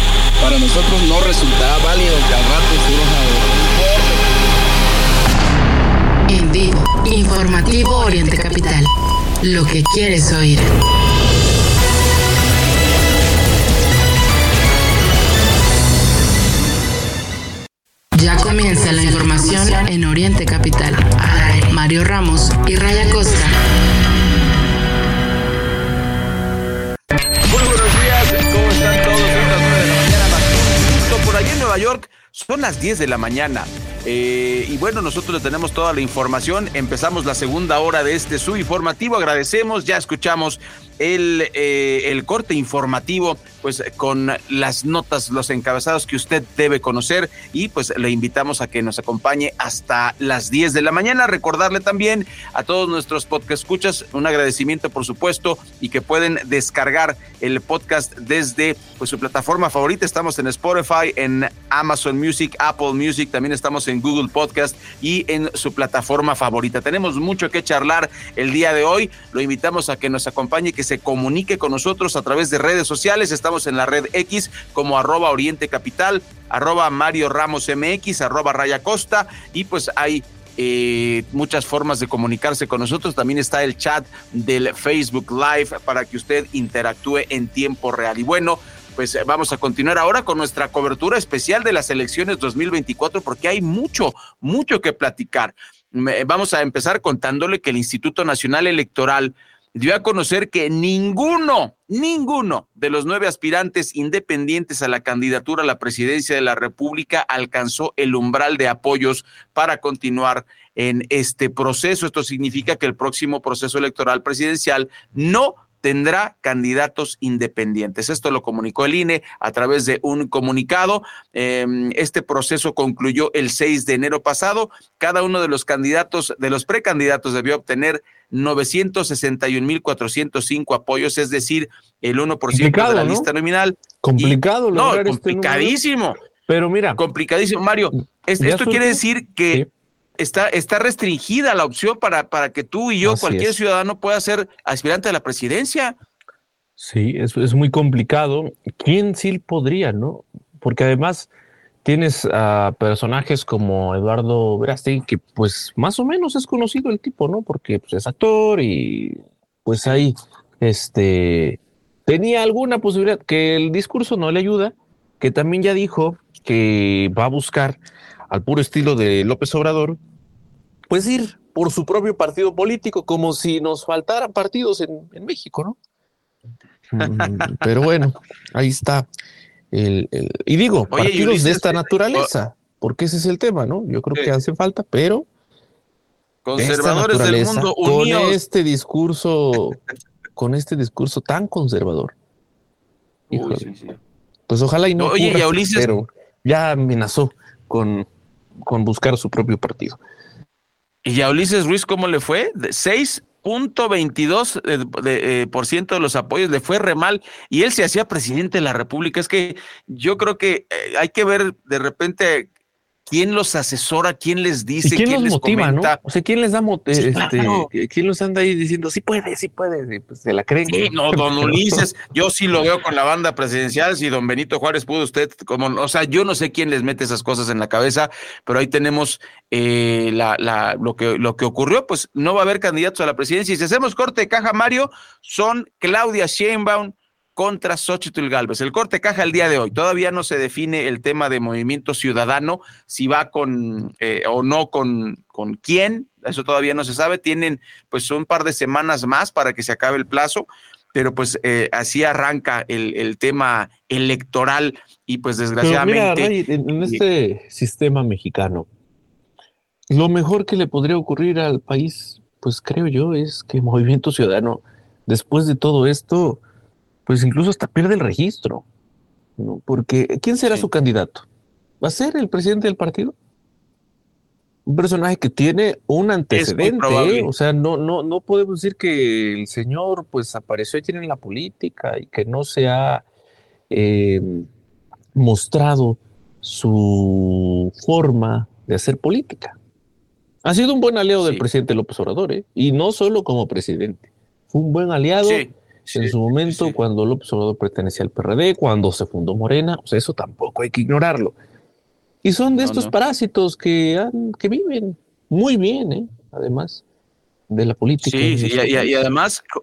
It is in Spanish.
Para nosotros no resultaba válido que al rato En vivo, informativo Oriente Capital. Lo que quieres oír. Ya comienza la información en Oriente Capital. Las 10 de la mañana. Eh, y bueno, nosotros tenemos toda la información. Empezamos la segunda hora de este su informativo. Agradecemos, ya escuchamos el, eh, el corte informativo, pues con las notas, los encabezados que usted debe conocer y pues le invitamos a que nos acompañe hasta las 10 de la mañana. Recordarle también a todos nuestros podcast escuchas un agradecimiento por supuesto y que pueden descargar el podcast desde pues su plataforma favorita. Estamos en Spotify, en Amazon Music, Apple Music, también estamos en Google Podcast y en su plataforma favorita. Tenemos mucho que charlar el día de hoy. Lo invitamos a que nos acompañe, que se comunique con nosotros a través de redes sociales. Estamos en la red X como arroba Oriente Capital, arroba Mario Ramos MX, arroba Raya Costa y pues hay eh, muchas formas de comunicarse con nosotros. También está el chat del Facebook Live para que usted interactúe en tiempo real. Y bueno, pues vamos a continuar ahora con nuestra cobertura especial de las elecciones 2024 porque hay mucho, mucho que platicar. Vamos a empezar contándole que el Instituto Nacional Electoral dio a conocer que ninguno, ninguno de los nueve aspirantes independientes a la candidatura a la presidencia de la República alcanzó el umbral de apoyos para continuar en este proceso. Esto significa que el próximo proceso electoral presidencial no tendrá candidatos independientes. Esto lo comunicó el INE a través de un comunicado. Em, este proceso concluyó el 6 de enero pasado. Cada uno de los candidatos, de los precandidatos, debió obtener 961.405 apoyos, es decir, el 1% de la lista nominal. Complicado, No, este complicadísimo. pero mira. Complicadísimo, Mario. esto quiere decir que está, está restringida la opción para, para que tú y yo, cualquier ciudadano, pueda ser aspirante a la presidencia. Sí, es, es muy complicado. ¿Quién sí podría, no? Porque además tienes a personajes como Eduardo Verástegui, que pues más o menos es conocido el tipo, ¿no? Porque pues, es actor y pues ahí este tenía alguna posibilidad que el discurso no le ayuda, que también ya dijo que va a buscar al puro estilo de López Obrador, pues ir por su propio partido político, como si nos faltaran partidos en, en México, ¿no? Mm, pero bueno, ahí está. El, y digo, partidos de esta naturaleza, porque ese es el tema, ¿no? Yo creo que hace falta, pero conservadores del mundo unidos. con este discurso, con este discurso tan conservador. Pues ojalá y no. Oye, ocurra, Ulises, pero ya amenazó con, con buscar su propio partido. ¿Y a Ulises Ruiz cómo le fue? Seis punto veintidós eh, de, eh, por ciento de los apoyos le fue re mal y él se hacía presidente de la República. Es que yo creo que eh, hay que ver de repente quién los asesora, quién les dice, quién, los les motiva, comenta? ¿no? O sea, quién les da este, quién los anda ahí diciendo sí puede, sí puede, pues se la creen. Sí, no, don Ulises, yo sí lo veo con la banda presidencial, si don Benito Juárez pudo usted, como, o sea, yo no sé quién les mete esas cosas en la cabeza, pero ahí tenemos eh, la, la, lo que lo que ocurrió, pues no va a haber candidatos a la presidencia. Y si hacemos corte de caja, Mario, son Claudia Sheinbaum, contra Xochitl Galvez. El corte caja el día de hoy. Todavía no se define el tema de movimiento ciudadano, si va con eh, o no con, con quién, eso todavía no se sabe. Tienen pues un par de semanas más para que se acabe el plazo, pero pues eh, así arranca el, el, tema electoral y pues desgraciadamente. en este sistema mexicano, lo mejor que le podría ocurrir al país, pues creo yo, es que Movimiento Ciudadano, después de todo esto, pues incluso hasta pierde el registro, ¿no? Porque ¿quién será su candidato? ¿Va a ser el presidente del partido? Un personaje que tiene un antecedente, ¿eh? o sea, no, no, no podemos decir que el señor pues apareció y tiene la política y que no se ha eh, mostrado su forma de hacer política. Ha sido un buen aliado del presidente López Obrador, ¿eh? y no solo como presidente, fue un buen aliado. En su momento, cuando López Obrador pertenecía al PRD, cuando se fundó Morena, pues eso tampoco hay que ignorarlo. Y son de estos parásitos que, que viven muy bien, ¿eh? además de la política. Sí, y, además